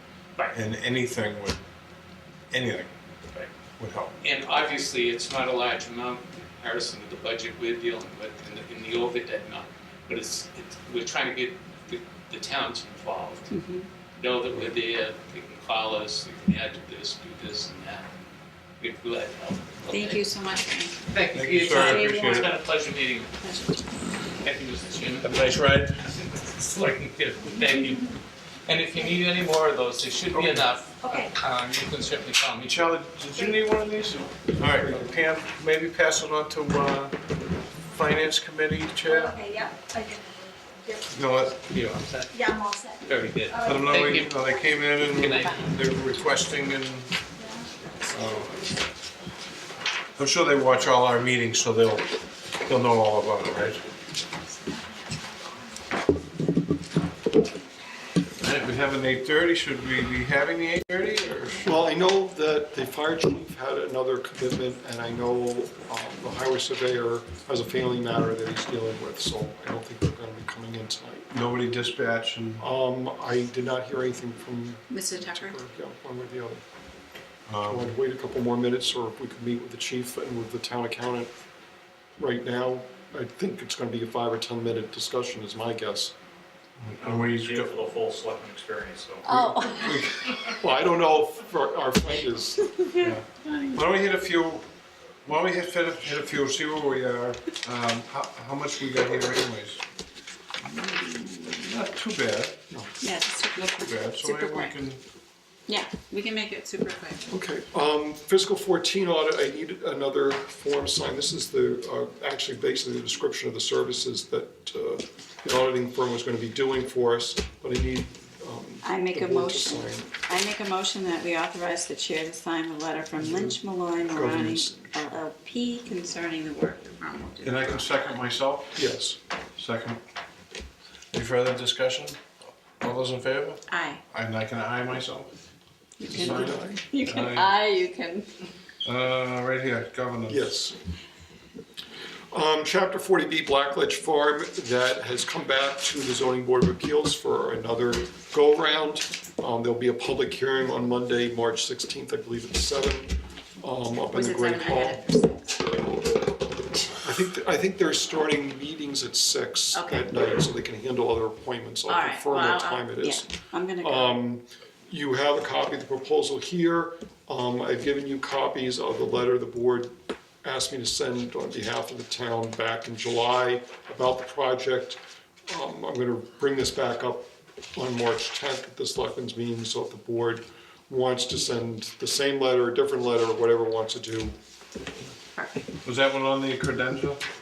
Right. And anything would, anything Right. would help. And obviously, it's not a large amount in comparison to the budget we're dealing with in the, in the overhead amount. But it's, it's, we're trying to get the, the towns involved, Mhm. know that we're there, they can call us, they can add to this, do this and that. We're glad to help. Thank you so much. Frank. Thank you. Thank you, It's sir. I been- appreciate It's it. been a pleasure meeting you. Pleasure. Thank you, Mr. Chairman. Have a nice ride. It's like, thank you. And if you need any more of those, there should be enough. Okay. Um, you can certainly call me. Charlie, did you need one of these? All right, Pam, maybe pass it on to, uh, Finance Committee Chair? Okay, yeah, okay. Yep, You know what, You're all set. Yeah, I'm all set. Very good. All let right. them know Thank we- you. uh, they came in Good and night. they're requesting and, uh, I'm sure they watch all our meetings, so they'll, they'll know all about it, right? All right, we have an eight thirty, should we be having the eight thirty or? Well, I know that the fire chief had another commitment, and I know um, the highway surveyor has a family matter that he's dealing with, so I don't think they're gonna be coming in tonight. Nobody dispatch and, Um, I did not hear anything from Mr. Tucker? yeah, one way or the other. I um, wanted to wait a couple more minutes, or if we could meet with the chief and with the town accountant right now. I think it's gonna be a five or 10-minute discussion, is my guess. and we, Here for the full selectman experience, so. Oh, Well, I don't know if our our friend is, why don't we hit a few, why don't we hit, hit a- hit a few, see where we are, um, how, how much we got here anyways? Not too bad, yeah, it's super too bad, quick. so Super maybe we quick. can. Yeah, we can make it super quick. Okay, um, fiscal fourteen audit, I need another form signed. This is the, uh, actually basically the description of the services that, uh, the auditing firm was gonna be doing for us, but I need, um. I make the a board to motion, sign. I make a motion that we authorize the chair to sign the letter from Mm-hmm. Lynch Malloy Marani LLP uh, concerning the work that Ron will do. And I can second myself? Yes. Second. Any further discussion? All those in favor? Aye. And I can aye myself. You Sign can, it. you can, Aye. aye, you can. Uh, right here, governance. Yes. Um, chapter forty B Blackledge Farm, that has come back to the zoning board of appeals for another go-round. Um, there'll be a public hearing on Monday, March sixteenth, I believe at seven, um, up in Was the it Great seven? I Hall. had it. I think, I think they're starting meetings at six Okay. at night, so they can handle other appointments. All I'll right, confirm well, what I'll- time it is. yeah, I'm gonna Um, go. You have a copy of the proposal here. Um, I've given you copies of the letter the board asked me to send on behalf of the town back in July about the project. Um, I'm gonna bring this back up on March tenth at the selectmen's meeting, so if the board wants to send the same letter, a different letter, or whatever it wants to do, Perfect. Was that one on the credential?